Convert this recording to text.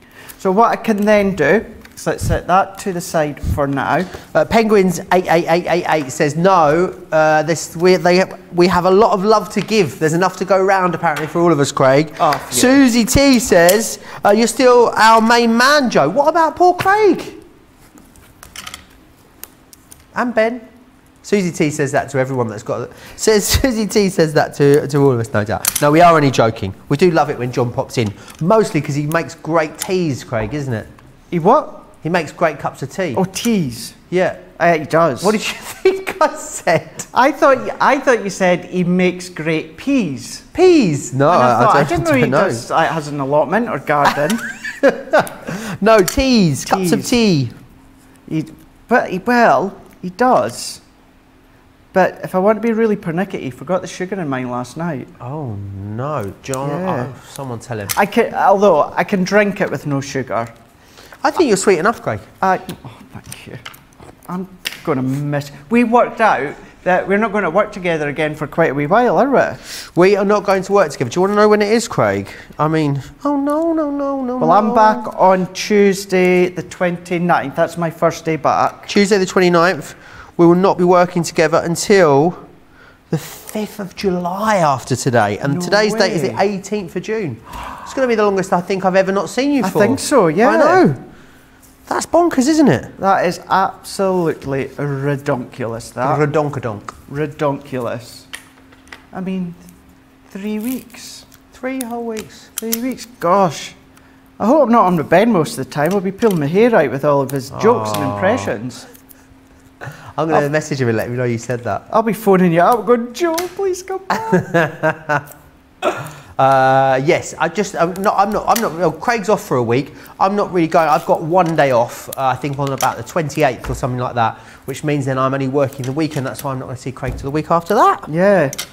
So what I can then do so let's set that to the side for now. Uh, Penguins 88888 says no. Uh, this we they we have a lot of love to give. There's enough to go around apparently for all of us, Craig. Oh, yeah. Susie T says uh, you're still our main man, Joe. What about poor Craig? And Ben. Susie T says that to everyone that's got it. Says Susie T says that to, to all of us, no doubt. No, we are only joking. We do love it when John pops in, mostly because he makes great teas, Craig, isn't it? He what? He makes great cups of tea. Or teas. Yeah. Uh, he does. What did you think I said? I thought I thought you said he makes great peas. Peas? No, I, I, I, didn't know he know. does. Uh, has an allotment or garden. no teas, teas, cups of tea. He, but he, well, he does. But if I want to be really pernickety, forgot the sugar in mine last night. Oh no, John! Yeah. Oh, someone tell him. I can, although I can drink it with no sugar. I think you're sweet enough, Craig. I, oh, thank you. I'm going to miss. We worked out that we're not going to work together again for quite a wee while, are we? We are not going to work together. Do you want to know when it is, Craig? I mean, oh no, no, no, no. Well, no. I'm back on Tuesday, the 29th. That's my first day back. Tuesday the 29th. We will not be working together until the 5th of July after today. And No today's date is the 18th of June. It's going to be the longest I think I've ever not seen you I for. I think so, yeah. I know. That's bonkers, isn't it? That is absolutely redonkulous. That Redonkadonk. redonkulous. I mean, three weeks. Three whole weeks. Three weeks. Gosh. I hope I'm not on the bed most of the time. I'll be pulling my hair out with all of his jokes and impressions. I'm going to message him and let him know you said that. I'll be phoning you up, going, Joe, please come back. Uh, yes, I just I'm not I'm not I'm not. Well, Craig's off for a week. I'm not really going. I've got one day off. Uh, I think on about the 28th or something like that, which means then I'm only working the weekend. That's why I'm not going to see Craig till the week after that. yeah.